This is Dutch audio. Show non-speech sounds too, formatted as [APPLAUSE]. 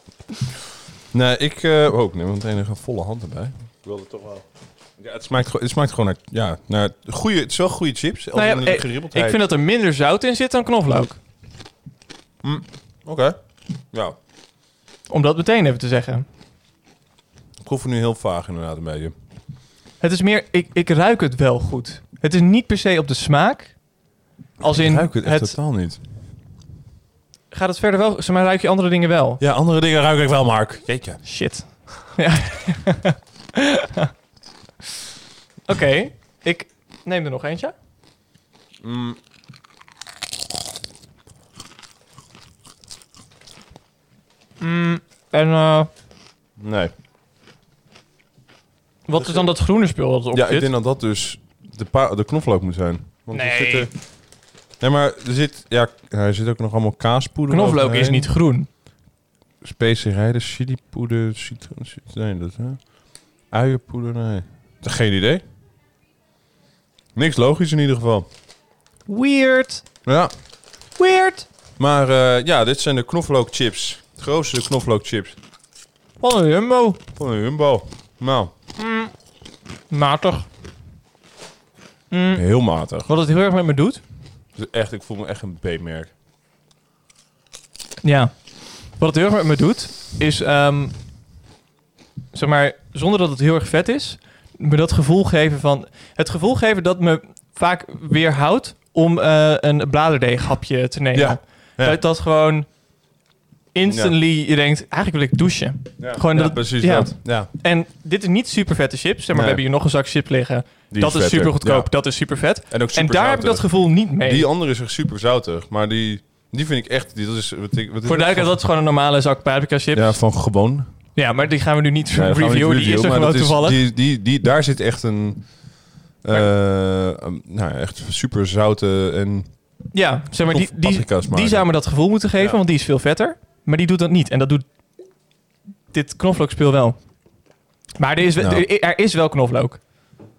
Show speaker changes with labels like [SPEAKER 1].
[SPEAKER 1] Nee, ik... eh oh, ik neem meteen een volle hand erbij. Ik wilde toch wel... Ja, het smaakt, gewoon- het smaakt gewoon naar... Ja, naar goede, het is wel goede chips.
[SPEAKER 2] Nou ja,
[SPEAKER 1] de
[SPEAKER 2] ik-. Ik vind dat er minder zout in zit dan knoflook.
[SPEAKER 1] Oké. Ja,
[SPEAKER 2] Om dat meteen even te zeggen.
[SPEAKER 1] ik proef het nu heel vaag inderdaad een beetje.
[SPEAKER 2] Het is meer, ik, ik ruik het wel goed. Het is niet per se op de smaak. Als in,
[SPEAKER 1] ik ruik het echt
[SPEAKER 2] het,
[SPEAKER 1] totaal niet.
[SPEAKER 2] gaat het verder wel, zeg maar ruik je andere dingen wel?
[SPEAKER 1] Ja, andere dingen ruik ik wel, Mark. Jeetje.
[SPEAKER 2] Shit. [LAUGHS] Ja. [LAUGHS] Oké, ik neem er nog eentje.
[SPEAKER 1] Mm.
[SPEAKER 2] Mm, en eh,
[SPEAKER 1] Nee.
[SPEAKER 2] wat is dan dat groene spul dat erop
[SPEAKER 1] Ja,
[SPEAKER 2] zit?
[SPEAKER 1] ik denk dat dat dus de, de knoflook moet zijn. Want er
[SPEAKER 2] Nee.
[SPEAKER 1] zitten- nee, maar er zit, ja, er zit ook nog allemaal kaaspoeder
[SPEAKER 2] Knoflook is niet groen.
[SPEAKER 1] Specerijen, chilipoeder, citroen... cit- Nee, dat... Hè? Uienpoeder, nee. Geen idee. Niks logisch in ieder geval.
[SPEAKER 2] Weird.
[SPEAKER 1] Ja,
[SPEAKER 2] Weird.
[SPEAKER 1] maar eh, ja, dit zijn de knoflookchips. Het grootste knoflookchips.
[SPEAKER 2] Wat een jumbo.
[SPEAKER 1] Van een Jumbo. Nou,
[SPEAKER 2] Matig. Mm,
[SPEAKER 1] heel matig.
[SPEAKER 2] wat het heel erg met me doet.
[SPEAKER 1] Dus echt, ik voel me echt een B-merk.
[SPEAKER 2] Ja. Wat het heel erg met me doet, is... ehm, zeg maar, zonder dat het heel erg vet is... me dat gevoel geven van... Het gevoel geven dat me vaak weerhoudt... om eh, een bladerdeeghapje te nemen.
[SPEAKER 1] Ja, ja.
[SPEAKER 2] Dat dat gewoon... Instantly, je denkt, eigenlijk wil ik douchen.
[SPEAKER 1] Ja,
[SPEAKER 2] Gewoon
[SPEAKER 1] ja,
[SPEAKER 2] dat-
[SPEAKER 1] precies
[SPEAKER 2] ja.
[SPEAKER 1] dat. Ja,
[SPEAKER 2] En dit is niet super vette chips. Zeg maar,
[SPEAKER 1] Nee.
[SPEAKER 2] we hebben hier nog een zak chips liggen.
[SPEAKER 1] die
[SPEAKER 2] dat is super goedkoop. Dat is super vet.
[SPEAKER 1] En ook super
[SPEAKER 2] en daar heb ik dat gevoel niet mee.
[SPEAKER 1] Die andere is echt super zoutig, maar die, die vind ik echt... Die, dat is, wat ik, wat
[SPEAKER 2] Voor duidelijkheid, dat is gewoon een normale zak paprika chips. Ja,
[SPEAKER 1] van gewoon.
[SPEAKER 2] Maar die gaan we nu niet
[SPEAKER 1] Nee,
[SPEAKER 2] reviewen. Die is er gewoon toevallig.
[SPEAKER 1] Die, die, die, daar zit echt een... eh, een- nou, ja, echt super zoute en
[SPEAKER 2] ja, zeg maar, die, die, die zou me dat gevoel moeten geven,
[SPEAKER 1] Ja.
[SPEAKER 2] want die is veel vetter. Maar die doet dat niet. En dat doet dit knoflookspeel wel. Maar er is, wel-
[SPEAKER 1] Nou.
[SPEAKER 2] er, er is wel knoflook.